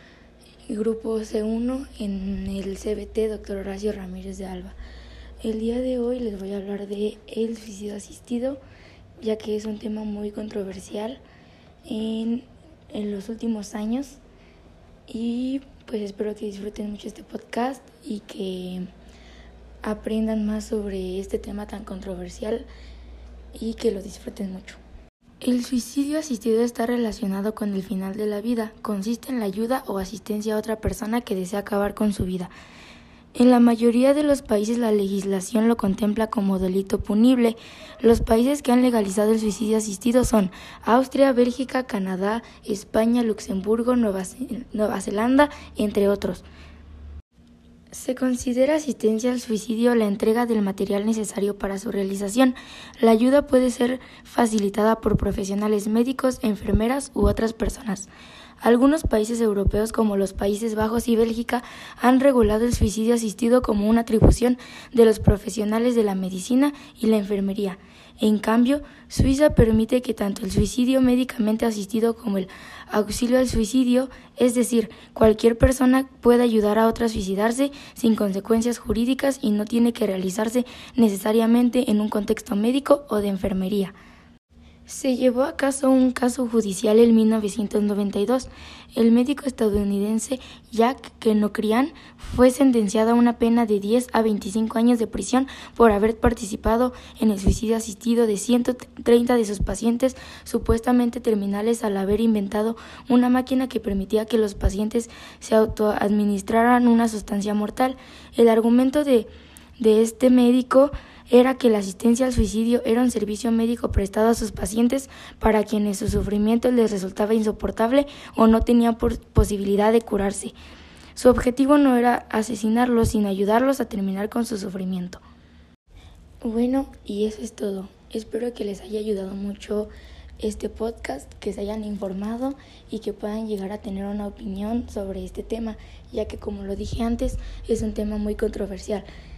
grupo C1 en el CBT Dr. Horacio Ramírez de Alba. El día de hoy les voy a hablar de el suicidio asistido, ya que es un tema muy controversial en, en los últimos años y pues espero que disfruten mucho este podcast y que aprendan más sobre este tema tan controversial y que lo disfruten mucho. El suicidio asistido está relacionado con el final de la vida. Consiste en la ayuda o asistencia a otra persona que desea acabar con su vida. En la mayoría de los países la legislación lo contempla como delito punible. Los países que han legalizado el suicidio asistido son Austria, Bélgica, Canadá, España, Luxemburgo, Nueva, Zelanda, entre otros. Se considera asistencia al suicidio la entrega del material necesario para su realización. La ayuda puede ser facilitada por profesionales médicos, enfermeras u otras personas. Algunos países europeos como los Países Bajos y Bélgica han regulado el suicidio asistido como una atribución de los profesionales de la medicina y la enfermería. En cambio, Suiza permite que tanto el suicidio médicamente asistido como el auxilio al suicidio, es decir, cualquier persona pueda ayudar a otra a suicidarse sin consecuencias jurídicas y no tiene que realizarse necesariamente en un contexto médico o de enfermería. Se llevó a cabo un caso judicial en 1992. El médico estadounidense Jack Kenocrian fue sentenciado a una pena de 10 a 25 años de prisión por haber participado en el suicidio asistido de 130 de sus pacientes supuestamente terminales al haber inventado una máquina que permitía que los pacientes se autoadministraran una sustancia mortal. El argumento de, de este médico era que la asistencia al suicidio era un servicio médico prestado a sus pacientes para quienes su sufrimiento les resultaba insoportable o no tenían posibilidad de curarse. Su objetivo no era asesinarlos, sino ayudarlos a terminar con su sufrimiento. Bueno, y eso es todo. Espero que les haya ayudado mucho este podcast, que se hayan informado y que puedan llegar a tener una opinión sobre este tema, ya que como lo dije antes, es un tema muy controversial